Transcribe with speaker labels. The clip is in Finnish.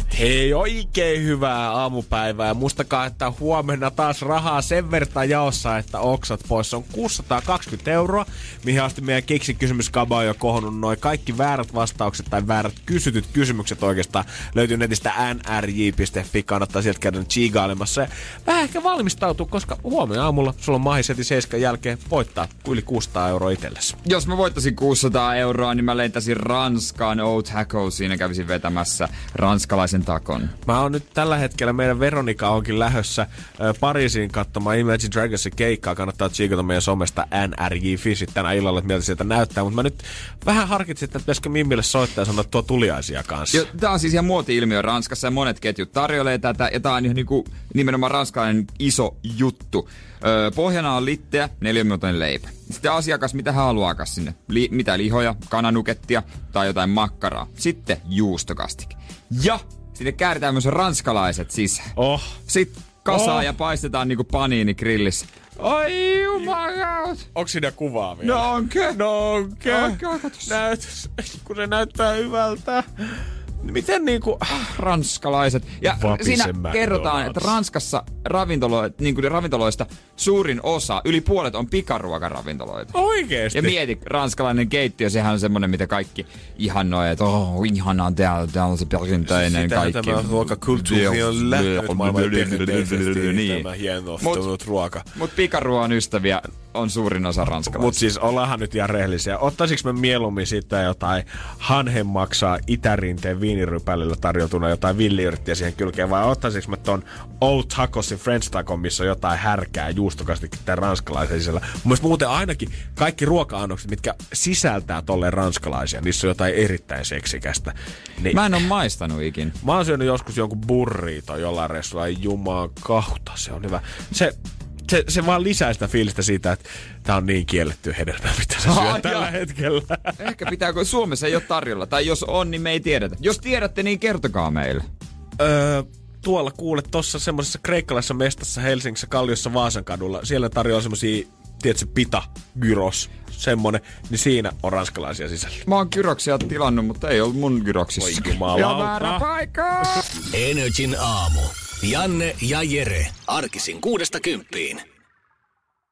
Speaker 1: Hei, oikein hyvää aamupäivää. Muistakaa, että huomenna taas rahaa sen verran jaossa, että oksat pois. Se on 620 euroa, mihin asti meidän keksikysymyskaba on jo kohonnut noin kaikki väärät vastaukset tai väärät kysytyt kysymykset oikeastaan. Löytyy netistä nrj.fi, kannattaa sieltä käydä chiigailemassa. Ja vähän ehkä valmistautuu, koska huomenna aamulla sulla on mahis heti 7 jälkeen voittaa yli 600 euroa itsellesi.
Speaker 2: Jos mä voittaisin 600 euroa, niin mä lentäisin Ranskaan Old Hacko. Siinä kävisin vetämässä ranskalaisen takon.
Speaker 1: Mä oon nyt tällä hetkellä, meidän Veronika onkin lähössä äh, Pariisiin katsomaan Imagine Dragonsin keikkaa. Kannattaa tsiikata meidän somesta NRJ Fisit tänä illalla, että miltä sieltä näyttää. Mutta mä nyt vähän harkitsin, että pitäisikö Mimmille soittaa ja sanoa, tuo tuliaisia kanssa.
Speaker 2: Jo, tää on siis ihan muoti-ilmiö Ranskassa ja monet ketjut tarjoilee tätä. Ja tää on ihan niinku, nimenomaan ranskalainen iso juttu. Öö, pohjana on litteä, neljänmuotoinen leipä. Sitten asiakas, mitä hän haluaakaan sinne. Li- mitä lihoja, kananukettia tai jotain makkaraa. Sitten juustokastike. Ja sitten kääritään myös ranskalaiset sisään.
Speaker 1: Oh.
Speaker 2: Sitten kasaa
Speaker 1: Oh.
Speaker 2: ja paistetaan niinku paniini grillissä. Ai jumala.
Speaker 1: Onko siinä kuvaa vielä?
Speaker 2: No onke?
Speaker 1: No onke?
Speaker 2: Onke, katos.
Speaker 1: Näyt, kun se näyttää hyvältä. Miten niinku...
Speaker 2: ranskalaiset. Ja
Speaker 1: Vapisen
Speaker 2: siinä
Speaker 1: McDonald's.
Speaker 2: kerrotaan, että Ranskassa ravintolo, niin kuin ravintoloista suurin osa, yli puolet on pikaruokaravintoloita.
Speaker 1: Oikeesti?
Speaker 2: Ja mieti, ranskalainen keittiö, sehän on semmonen, mitä kaikki ihannoi, että oh, ihanaa, täällä, täällä on se perinteinen
Speaker 1: Sitä
Speaker 2: kaikki.
Speaker 1: tämä ruokakulttuuri on lähtenyt maailman perinteisesti
Speaker 2: Niin.
Speaker 1: tämä ruoka.
Speaker 2: Mut pikaruoan ystäviä on suurin osa ranskalaisia.
Speaker 1: Mutta siis ollaanhan nyt ihan rehellisiä. Ottaisiks me mieluummin sitten jotain hanhen maksaa itärinteen viinirypälillä tarjotuna jotain villiyrttiä siihen kylkeen, vai ottaisiks me ton Old Tacosin French Tacon, missä on jotain härkää, juustokastiketta tai ranskalaisen sisällä. Mun muuten ainakin kaikki ruoka-annokset, mitkä sisältää tolleen ranskalaisia, niissä on jotain erittäin seksikästä. Niin,
Speaker 2: Mä en oo maistanut ikin.
Speaker 1: Mä oon syönyt joskus jonkun burrito jollain reissulla, ei jumaa kautta, se on hyvä. Se, se, se vaan lisää sitä fiilistä siitä, että tää on niin kielletty hedelmä, mitä sä
Speaker 2: Ah,
Speaker 1: syöt tällä
Speaker 2: joo.
Speaker 1: hetkellä.
Speaker 2: Ehkä pitääkö Suomessa ei ole tarjolla, tai jos on, niin me ei tiedetä. Jos tiedätte, niin kertokaa meille.
Speaker 1: öö, tuolla kuule tossa semmoisessa kreikkalaisessa mestassa Helsingissä Kalliossa Vaasan kadulla, siellä tarjoaa semmosia, tiedätkö, pita, gyros, semmonen, niin siinä on ranskalaisia sisällä.
Speaker 2: Mä oon gyroksia tilannut, mutta ei ollut mun gyroksissa.
Speaker 1: Voi jumalauta.
Speaker 2: Ja väärä paikka!
Speaker 3: Energin aamu. Janne ja Jere. Arkisin kuudesta kymppiin.